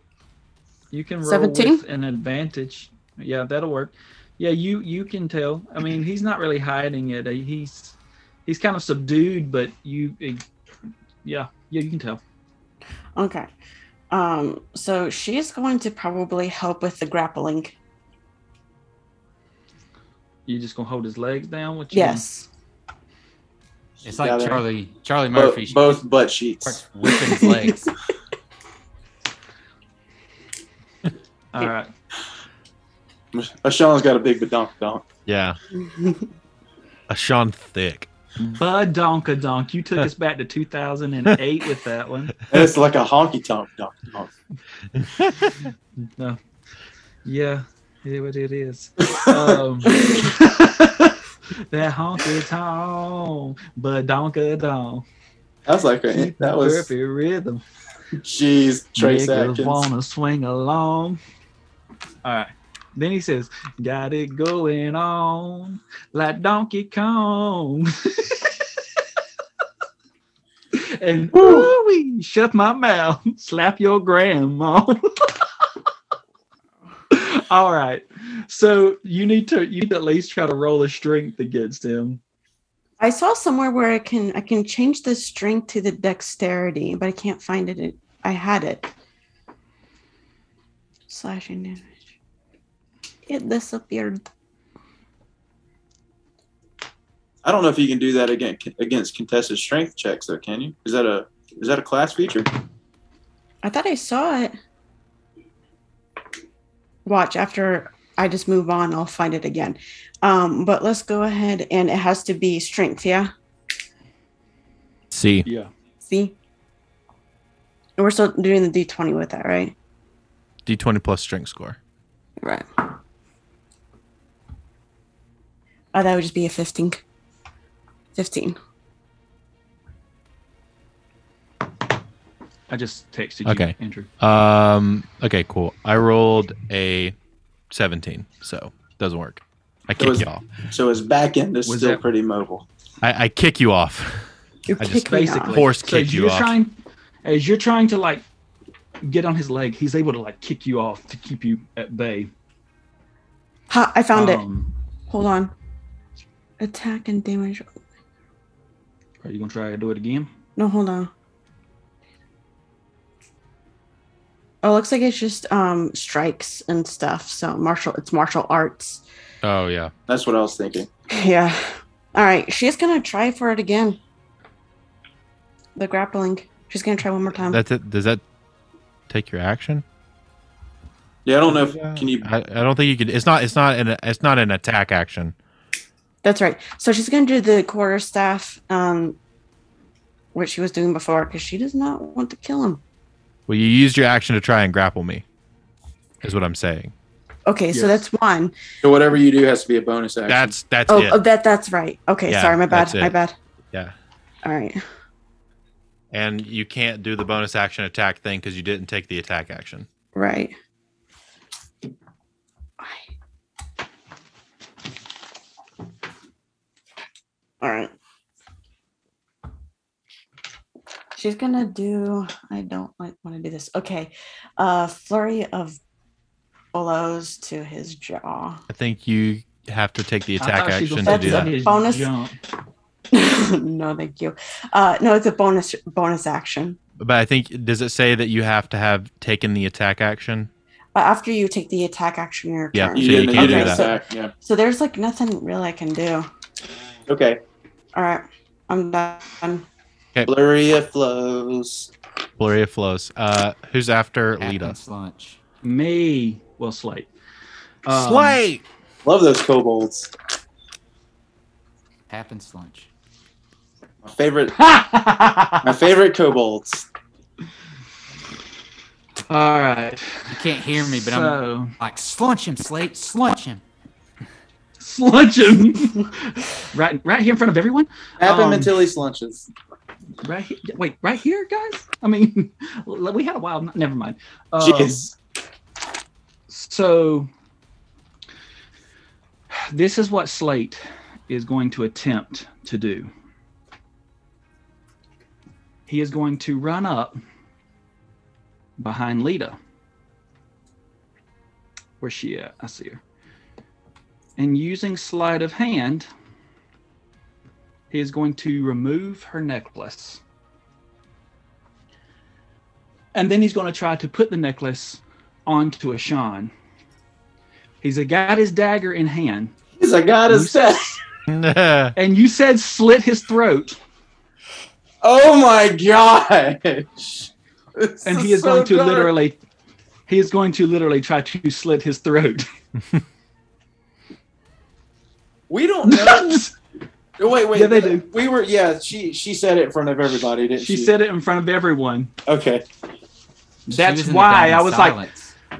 You can roll 17? with an advantage. Yeah, that'll work. Yeah, you you can tell. I mean, he's not really hiding it. Uh, He's he's kind of subdued, but you, eh, yeah, yeah, you can tell. Okay. Um, so she's going to probably help with the grappling. You just gonna hold his legs down with you. Yes. It's Yeah, like they're- Charlie Charlie Bo- Murphy. she both butt sheets. starts whipping his legs. All right. Sean's got a big badonk donk. Yeah. A Sean Thick. Bud Donka Donk. You took us back to 2008 with that one. And it's like a honky tonk donk donk. No. Yeah, it, what it is. Um, that honky tonk, Bud Donka Donk. That was like a, that was perfect rhythm. jeez Trace Niggas Atkins. wanna swing along. All right. Then he says, "Got it going on like Donkey Kong." and woo shut my mouth, slap your grandma. All right. So you need to you need to at least try to roll a strength against him. I saw somewhere where I can I can change the strength to the dexterity, but I can't find it. It- I had it. Slashing damage. It disappeared. I don't know if you can do that against against contested strength checks though. Can you? Is that a is that a class feature? I thought I saw it. Watch after I just move on, I'll find it again. Um, but let's go ahead and it has to be strength, yeah? See. Yeah. See? And we're still doing the d20 with that, right? D20 plus strength score. Right. Oh, that would just be a 15. 15. I just texted you, Okay. Andrew. Um. Okay. Cool. I rolled a 17, so doesn't work. I So kick his, you off. so his back end is Was still that- pretty mobile. I, I kick you off. You I just kick me Basically, off. Horse so kicked as you you're off. Trying, as you're trying to like get on his leg, he's able to like kick you off to keep you at bay. Ha, I found Um, it. Hold on. Attack and damage. Are you gonna try to do it again? No, hold on. Oh, it looks like it's just um strikes and stuff. So martial, it's martial arts. Oh yeah. That's what I was thinking. Yeah. All right. She's gonna try for it again. The grappling. She's gonna try one more time. That's it. Does that take your action? Yeah, I don't know. if Can you? I, I don't think you could. It's not. It's not an. It's not an attack action. That's right. So she's gonna do the quarter staff, um, what she was doing before, because she does not want to kill him. Well, you used your action to try and grapple me. Is what I'm saying. Okay, so Yes. that's one. So whatever you do has to be a bonus action. That's that's Oh, it. oh, that that's right. Okay, Yeah, sorry, my bad. that's it. My bad. Yeah. All right. And you can't do the bonus action attack thing because you didn't take the attack action. Right. All right. She's gonna do. I don't like want to do this. Okay, uh, flurry of blows to his jaw. I think you have to take the I attack thought she was action gonna to That's do say that. a his bonus. jump. no, thank you. Uh, no, it's a bonus bonus action. But I think does it say that you have to have taken the attack action? Uh, after you take the attack action, your Yeah, turn. so you didn't- can't do didn't that. attack, Yeah. So there's like nothing really I can do. Okay. All right, I'm done. Blurry of flows. Blurry of flows. Uh, who's after Lita? Atkins lunch. Me. Well, Slate. Um, Slay! Love those kobolds. Happens lunch. My favorite. my favorite kobolds. All right. You can't hear me, but I'm so, like, slunch him, Slate, slunch him. sludge him right, right here in front of everyone. Tap him Um, until he slunches. Right here. Wait, right here, guys. I mean, we had a wild. Never mind. Um, Jeez. So, this is what Slate is going to attempt to do. He is going to run up behind Lita. Where's she at? I see her. And using sleight of hand, he is going to remove her necklace. And then he's going to try to put the necklace onto Ashan. He's got his dagger in hand, Jeez, I got his set. and you said slit his throat, Oh my gosh. This and he is so going to dark. literally, he is going to literally try to slit his throat. We don't know. Oh, wait, wait. Yeah, they do. We were. Yeah, she she said it in front of everybody, didn't she? she said it in front of everyone. Okay. She That's was in the why dumb I was like- silence.